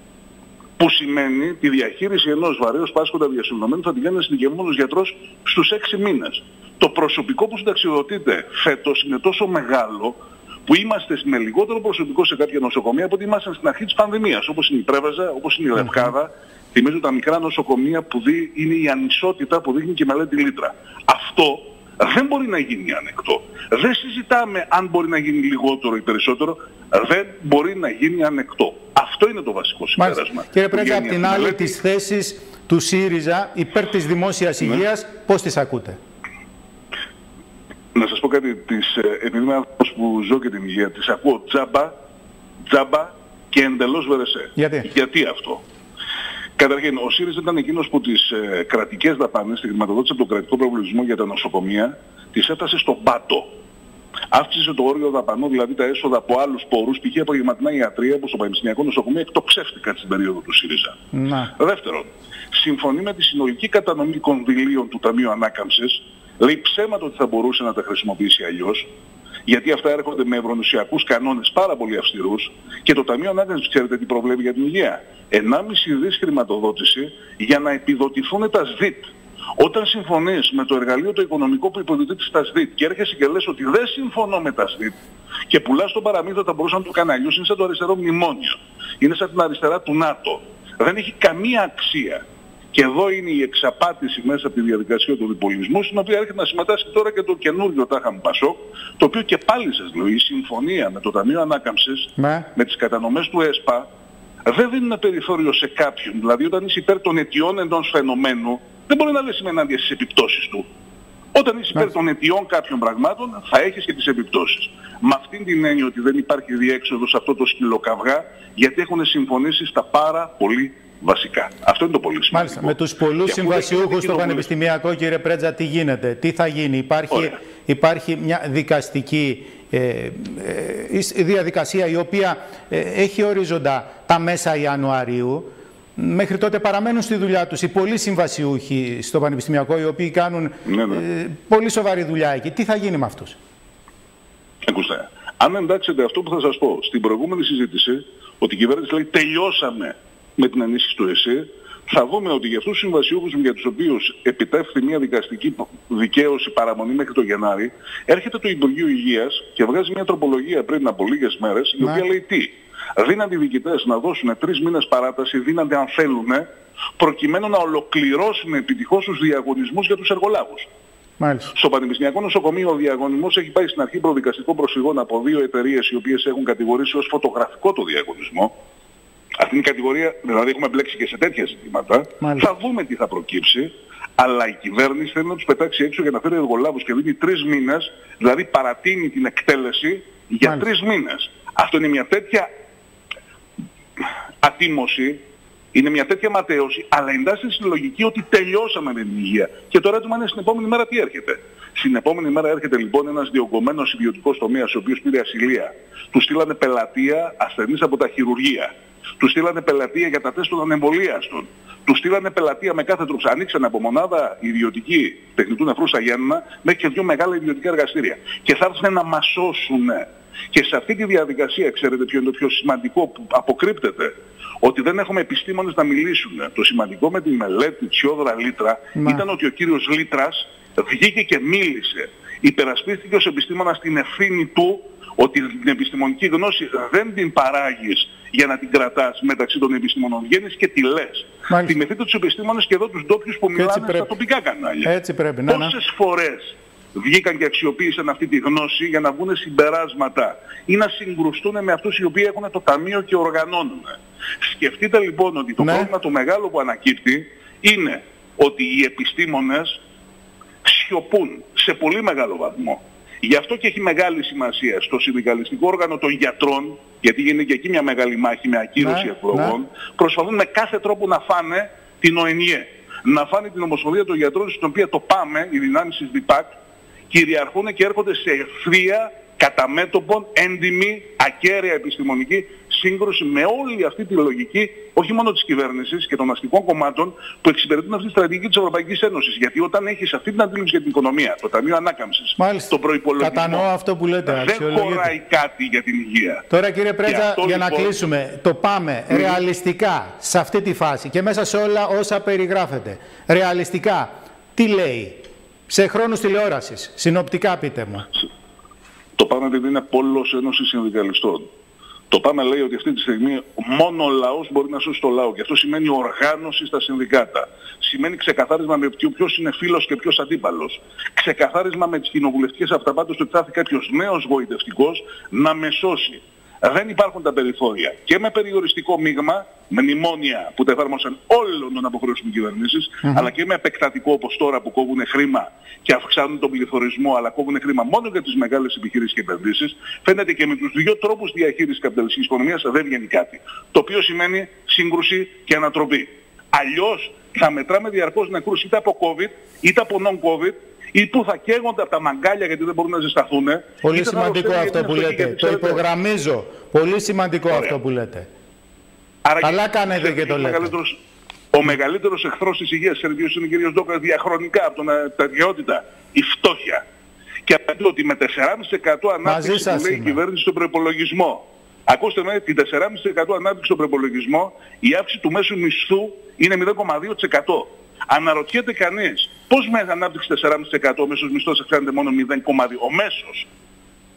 Που σημαίνει τη διαχείριση ενός βαρέως πάσχοντα διασωληνωμένου θα την κάνει ένας ειδικευόμενος γιατρός στους 6 μήνες. Το προσωπικό που συνταξιοδοτείται φέτος είναι τόσο μεγάλο που είμαστε με λιγότερο προσωπικό σε κάποια νοσοκομεία από ότι ήμασταν στην αρχή της πανδημίας, όπως είναι η Πρέβαζα, όπως είναι η Λευκάδα, Θυμίζω τα μικρά νοσοκομεία που δει, είναι η ανισότητα που δείχνει και η μελέτη Λίτρα. Αυτό δεν μπορεί να γίνει ανεκτό. Δεν συζητάμε αν μπορεί να γίνει λιγότερο ή περισσότερο. Δεν μπορεί να γίνει ανεκτό. Αυτό είναι το βασικό συμπέρασμα. Κύριε Πρέζα, από την άλλη τις θέσεις του ΣΥΡΙΖΑ υπέρ της δημόσιας ναι. υγείας, πώς τις ακούτε; Να σας πω κάτι, τις, ε, επειδή είμαι άνθρωπος που ζω και την υγεία, τις ακούω τζάμπα, τζάμπα και εντελώς βερεσέ. Γιατί, Γιατί αυτό; Καταρχήν, ο ΣΥΡΙΖΑ ήταν εκείνος που τις ε, κρατικές δαπάνες, τη χρηματοδότηση από τον κρατικό προβλησμό για τα νοσοκομεία, τις έφτασε στον πάτο. Αύξησε το όριο δαπανού, δηλαδή τα έσοδα από άλλους πόρους, π.χ. απογευματινά ιατρία, όπως το Πανεπιστημιακό Νοσοκομείο, εκτοξεύτηκαν στην περίοδο του ΣΥΡΙΖΑ. Να. Δεύτερον, συμφωνεί με τη συνολική κατανομή κονδυλίων του Ταμείου Ανάκαμψης, λέει ψέματα ότι θα μπορούσε να τα χρησιμοποιήσει αλλιώς, γιατί αυτά έρχονται με ευρωνοσιακούς κανόνες πάρα πολύ αυστηρούς και το Ταμείο Ανάκαμψης ξέρετε τι προβλέπει για την υγεία. 1,5 δις χρηματοδότηση για να επιδοτηθούν τα ΣΔΙΤ. Όταν συμφωνείς με το εργαλείο το οικονομικό που υποδοτείται στα ΣΔΙΤ και έρχεσαι και λες ότι δεν συμφωνώ με τα ΣΔΙΤ και πουλάς τον παραμύθι θα μπορούσαν να το κάνει αλλιώς, είναι σαν το αριστερό μνημόνιο. Είναι σαν την αριστερά του ΝΑΤΟ. Δεν έχει καμία αξία. Και εδώ είναι η εξαπάτηση μέσα από τη διαδικασία του διπολισμού, στην οποία έρχεται να συμμετάσχει τώρα και το καινούργιο Τάχαμ Πασό, το οποίο και πάλι σας λέω, η συμφωνία με το Ταμείο Ανάκαμψης, ναι. με τις κατανομές του ΕΣΠΑ, δεν δίνουν περιθώριο σε κάποιον. Δηλαδή όταν είσαι υπέρ των αιτιών ενός φαινομένου, δεν μπορεί να λες είμαι ενάντια στις επιπτώσεις του. Όταν είσαι υπέρ των αιτιών κάποιων πραγμάτων, θα έχεις και τις επιπτώσεις. Με αυτήν την έννοια ότι δεν υπάρχει διέξοδος σε αυτό το σκυλοκαυγά, γιατί έχουν συμφωνήσει στα πάρα πολύ βασικά. Αυτό είναι το πολύ σημαντικό. Μάλιστα. Με τους πολλούς συμβασιούχους στο Πανεπιστημιακό, κύριε Πρέτζα, τι γίνεται, τι θα γίνει. Υπάρχει, υπάρχει μια δικαστική ε, ε, διαδικασία η οποία ε, έχει ορίζοντα τα μέσα Ιανουαρίου. Μέχρι τότε παραμένουν στη δουλειά τους οι πολλοί συμβασιούχοι στο Πανεπιστημιακό, οι οποίοι κάνουν ναι, ναι. πολύ σοβαρή δουλειά εκεί. Τι θα γίνει με αυτούς; Ακούστε, αν εντάξετε αυτό που θα σας πω, στην προηγούμενη συζήτηση, ότι η κυβέρνηση λέει τελειώσαμε με την ενίσχυση του ΕΣΥ, θα δούμε ότι για αυτούς τους συμβασιούχους για τους οποίους επιτεύχθη μια δικαστική δικαίωση παραμονή μέχρι το Γενάρη, έρχεται το Υπουργείο Υγείας και βγάζει μια τροπολογία πριν από λίγες μέρες, η οποία λέει τι. Δίνανται οι διοικητές να δώσουν τρεις μήνες παράταση, δίνανται αν θέλουν, προκειμένου να ολοκληρώσουν επιτυχώς τους διαγωνισμούς για τους εργολάβους. Μάλιστα. Στο Πανεπιστημιακό Νοσοκομείο ο διαγωνισμός έχει πάει στην αρχή προδικαστικό προσφυγών από δύο εταιρείες οι οποίες έχουν κατηγορήσει ως φωτογραφικό το διαγωνισμό. Αυτή είναι η κατηγορία, δηλαδή έχουμε μπλέξει και σε τέτοια ζητήματα. Θα δούμε τι θα προκύψει. Αλλά η κυβέρνηση θέλει να τους πετάξει έξω για να φέρει εργολάβους και δίνει τρεις μήνες, δηλαδή παρατείνει την εκτέλεση για Μάλιστα. τρεις μήνες. Αυτό είναι μια τέτοια ατίμωση, είναι μια τέτοια ματέωση, αλλά εντάσσεται στη λογική ότι τελειώσαμε με την υγεία. Και το ερώτημα είναι στην επόμενη μέρα τι έρχεται; Στην επόμενη μέρα έρχεται λοιπόν ένας διωγγωμένος ιδιωτικός τομέας, ο οποίος πήρε ασυλία. Του στείλανε πελατεία ασθενείς από τα χειρουργεία. Τους στείλανε πελατεία για τα τεστ των ανεμβολίαστων. Τους στείλανε πελατεία με κάθε τρόπο. Ανοίξανε από μονάδα ιδιωτική τεχνητού νεφρού στα Γέννα μέχρι και δύο μεγάλα ιδιωτικά εργαστήρια. Και θα έρθουν να μας σώσουν Και σε αυτή τη διαδικασία, ξέρετε ποιο είναι το πιο σημαντικό που αποκρύπτεται, ότι δεν έχουμε επιστήμονες να μιλήσουν. Το σημαντικό με τη μελέτη Τσιόδρα Λίτρα ήταν ότι ο κύριος Λίτρας βγήκε και μίλησε. Υπερασπίστηκε ως επιστήμονας την ευθύνη του ότι την επιστημονική γνώση δεν την παράγεις για να την κρατάς μεταξύ των επιστήμονων. Βγαίνεις και τη λες. Μάλιστα. Θυμηθείτε τους επιστήμονες και εδώ τους ντόπιους που μιλάνε στα τοπικά κανάλια. Έτσι πρέπει. Ναι, Πόσες φορές βγήκαν και αξιοποίησαν αυτή τη γνώση για να βγουν συμπεράσματα ή να συγκρουστούν με αυτούς οι οποίοι έχουν το ταμείο και οργανώνουν. Σκεφτείτε λοιπόν ότι το ναι. πρόβλημα το μεγάλο που ανακύπτει είναι ότι οι επιστήμονες σιωπούν σε πολύ μεγάλο βαθμό. Γι' αυτό και έχει μεγάλη σημασία στο συνδικαλιστικό όργανο των γιατρών, γιατί γίνεται και εκεί μια μεγάλη μάχη με ακύρωση ναι, εκλογών, ναι. προσπαθούν με κάθε τρόπο να φάνε την ΟΕΝΙΕ. Να φάνε την Ομοσπονδία των Γιατρών, στην οποία το πάμε, οι δυνάμεις της ΔΙΠΑΚ, κυριαρχούν και έρχονται σε ευθεία κατά μέτωπον έντιμη, ακέραια επιστημονική σύγκρουση με όλη αυτή τη λογική, όχι μόνο της κυβέρνησης και των αστικών κομμάτων που εξυπηρετούν αυτή τη στρατηγική της Ευρωπαϊκής Ένωσης. Γιατί όταν έχεις αυτή την αντίληψη για την οικονομία, το Ταμείο Ανάκαμψης, Μάλιστα. το προϋπολογισμό, Κατανοώ αυτό που λέτε, δεν χωράει κάτι για την υγεία. Τώρα κύριε Πρέτζα, για να λοιπόν- κλείσουμε, το πάμε ρεαλιστικά σε αυτή τη φάση και μέσα σε όλα όσα περιγράφεται. Ρεαλιστικά, τι λέει; Σε χρόνους τηλεόρασης, συνοπτικά πείτε μου. Το πάμε επειδή είναι πόλος Ένωσης Συνδικαλιστών. Το ΠΑΜΕ λέει ότι αυτή τη στιγμή μόνο ο λαός μπορεί να σώσει το λαό και αυτό σημαίνει οργάνωση στα συνδικάτα. Σημαίνει ξεκαθάρισμα με ποιος είναι φίλος και ποιος αντίπαλος. Ξεκαθάρισμα με τις κοινοβουλευτικές αυταπάτες ότι θα έρθει κάποιος νέος βοητευτικός να με σώσει δεν υπάρχουν τα περιθώρια. Και με περιοριστικό μείγμα, με μνημόνια που τα εφάρμοσαν όλων των αποχρεώσεων κυβερνήσεις, αλλά και με επεκτατικό όπως τώρα που κόβουν χρήμα και αυξάνουν τον πληθωρισμό, αλλά κόβουν χρήμα μόνο για τις μεγάλες επιχειρήσεις και επενδύσεις, φαίνεται και με τους δύο τρόπους διαχείρισης καπιταλιστικής οικονομίας δεν βγαίνει κάτι. Το οποίο σημαίνει σύγκρουση και ανατροπή. Αλλιώς θα μετράμε διαρκώς νεκρούς είτε από COVID είτε από non-COVID ή που θα καίγονται από τα μαγκάλια γιατί δεν μπορούν να ζεσταθούν. Πολύ σημαντικό αυτό που λέτε. Το υπογραμμίζω. Πολύ σημαντικό αυτό που λέτε. Άρα Καλά κάνετε και το λέτε. Ο μεγαλύτερος εχθρός της υγείας της είναι ο κ. Ντόκας διαχρονικά από την αδιότητα, η φτώχεια. Και απαντώ ότι με 4,5% ανάπτυξη που λέει η κυβέρνηση στον προπολογισμό. Ακούστε με, την 4,5% ανάπτυξη στον προπολογισμό, η αύξηση του μέσου μισθού είναι 0,2%. Αναρωτιέται κανείς πώς με ανάπτυξη 4,5% ο μέσος μισθός αυξάνεται μόνο 0,2%. Ο μέσος;